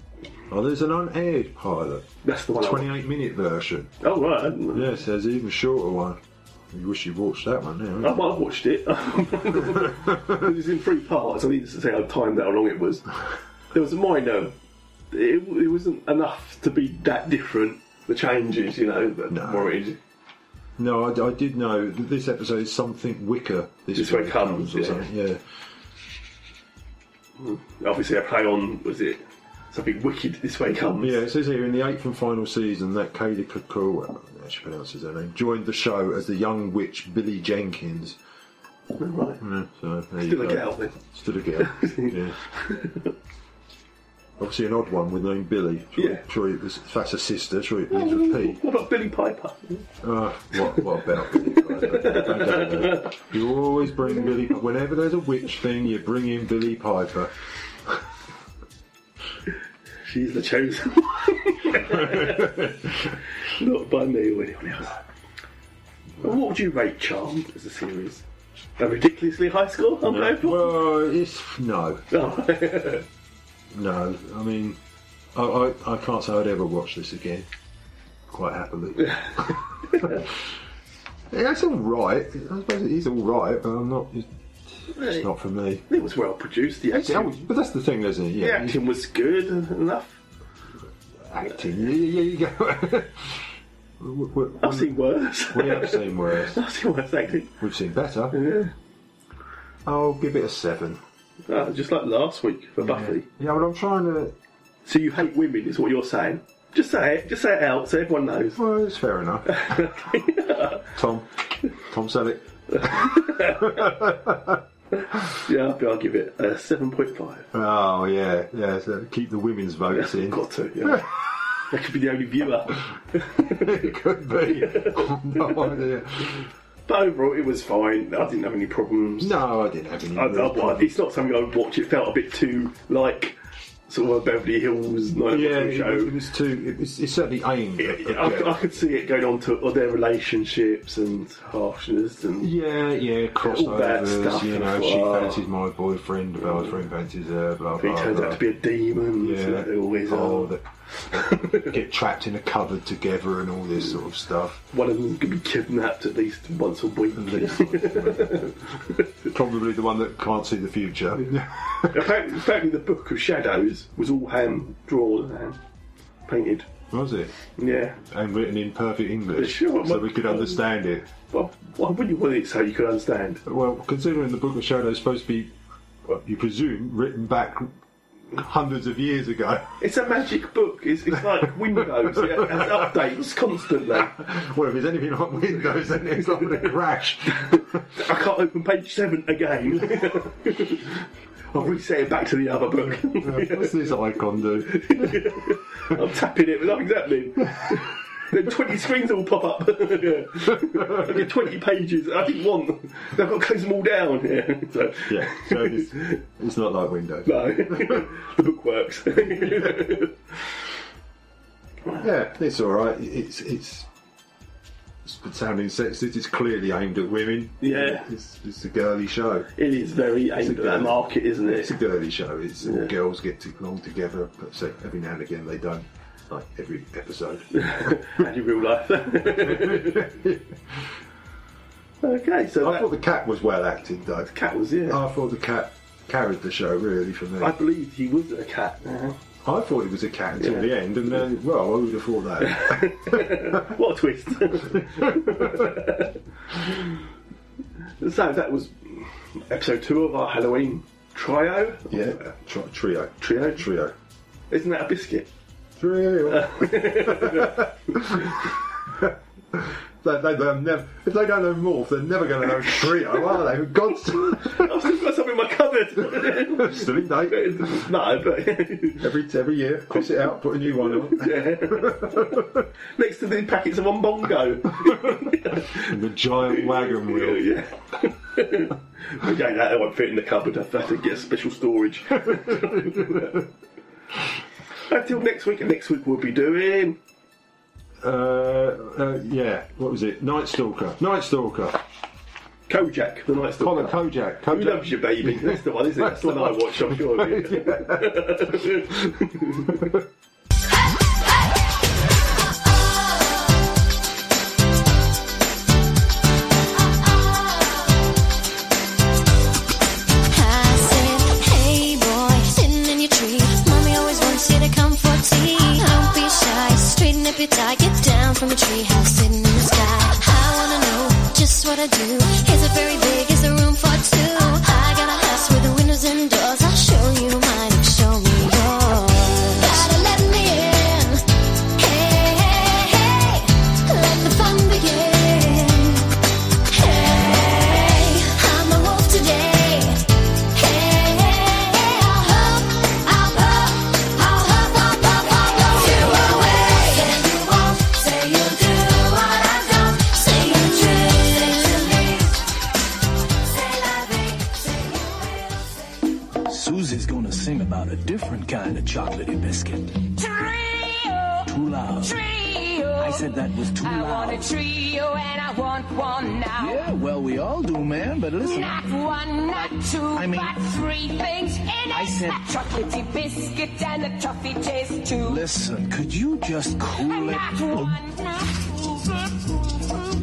oh, there's an unaired pilot. That's the one I want. 28 minute version. Oh, right. I didn't know. Yes, there's an even shorter one. You wish you watched that one now. eh? I might have Oh, watched it. it was in three parts. I need to say how timed how long it was. There was a minor. It, it wasn't enough to be that different. The changes, you know, that worried. No, I, I did know that this episode is something wicker. This, This way comes, or yeah. something. Yeah. Obviously, I play on. Was it something wicked? This way comes. Yeah, it says here in the eighth and final season that Kaylee Kukur, how she pronounces her name, joined the show as the young witch Billy Jenkins. Right. Yeah, so there you Still a go. girl, then. Still a girl. yeah. Obviously, an odd one with the name Billy. Surely, yeah. Surely it was, if that's a sister, surely it begins with P. What about Billy Piper? Uh, what, what about Billy? Piper? you always bring Billy. Whenever there's a witch thing, you bring in Billy Piper. She's the chosen. Not by me or anyone else. And what would you rate Charmed as a series? A ridiculously high score? I'm going for. Well, it's no. Oh. No, I mean, I, I, I can't say I'd ever watch this again. Quite happily. yeah, it's all right. I suppose it is all right, but I'm not. It's, it's not for me. It was well produced. The It's- acting, but that's the thing, isn't it? the Yeah, acting was good enough. acting. Yeah, yeah, yeah, you go. We- we- I've seen worse. We have seen worse. I've seen worse acting. We've seen better. Yeah. I'll give it a seven. Ah, just like last week for Buffy. Yeah, but I'm trying to. So you hate women, is what you're saying? Just say it. Just say it out, so everyone knows. Well, it's fair enough. Tom, Tom Selleck. yeah, I'll, be- I'll give it a seven point five. Oh yeah, yeah. So keep the women's votes in. Got to. Yeah. that could be the only viewer. it could be. no idea. But overall, it was fine. I didn't have any problems. No, I didn't have any. I, real I, problems. it's not something I would watch. It felt a bit too like sort of a Beverly Hills night yeah, show. it was, it was too. It was, it's certainly aimed. at- I, I could see it going on to their relationships and harshness and yeah, yeah, all that crossovers. stuff. You know, as she well. fancies my boyfriend, boyfriend fancies her. Blah He blah. turns blah. out to be a demon. so Yeah. they always Oh, are. they get trapped in a cupboard together and all this sort of stuff. One of them could be kidnapped at least once a week. Probably the one that can't see the future. apparently, apparently, the book of shadows was all hand drawn and hand painted. Was it? Yeah. And written in perfect English, Sure, so but- we could understand it. Well, why wouldn't you want it so you could understand? Well, considering the Book of Shadows is supposed to be, well, you presume, written back hundreds of years ago. It's a magic book. It's, it's like Windows. It has updates constantly. Well, if it's anything like Windows, then it's not going to crash. I can't open page seven again. I'll reset it back to the other book. Uh, What's this icon do? I'm tapping it, but nothing's happening. then 20 screens all pop up. Yeah. I get 20 pages I didn't want. I've got to close them all down. Yeah. So, Yeah, so it's, it's not like Windows. no. the book works. Yeah, it's all right. It's it's, it's been sounding sexist. It's clearly aimed at women. Yeah. it's, it's a girly show. it is very It's aimed a at that girl. market, isn't It's a it? girly show. It's all Yeah. girls get to- along together, but so every now and again they don't. Like every episode. And in real life. okay, so I that thought Oh. the cat was well acted though. cat was, yeah. I thought the cat carried the show really for me. I I, believed he was a cat. thought it was a cat until Yeah. the end, and then well, I would have thought that. what a twist! so that was episode two of our Halloween trio. yeah, Tri- trio, Trio? trio, Isn't that a biscuit? trio. They, they, they'll never, if they don't know Morph, they're never going to know Trio, are they? For God's sake. I've still got some in my cupboard. Still in date. no, but Every, every year, cross it out, put a new one on. next to the packets of one bongo. And the giant wagon wheel. yeah. okay, that won't fit in the cupboard. I have to get special storage. Until next week, and next week we'll be doing. Uh, uh, yeah, what was it? Night Stalker. Night Stalker. Kojak, the Night Colin Stalker. Kojak. Who Kojak. loves you, baby? That's the one, isn't it? That's the one I watch, I'm sure of it. I said, hey boy, sitting in your tree. Mommy always wants you to come for tea. Don't be shy, straighten up your tie. Get down from your treehouse, sitting in the sky. I wanna know just what I do. Is it very big? Is there room for two? I got a house with windows and doors. I'll show you mine and show me yours. Gotta let me in. Hey, hey, hey, let the fun begin. Hey, I'm a wolf today. Susie's gonna sing about a different kind of chocolatey biscuit. Too loud. I said that was too I loud. want a trio and I want one now. Yeah, well, we all do, man, but listen. Not one, not two, I mean- but three things in I it. said- a chocolatey biscuit and a toffee taste too. Listen, could you just cool it? Not one, not two, but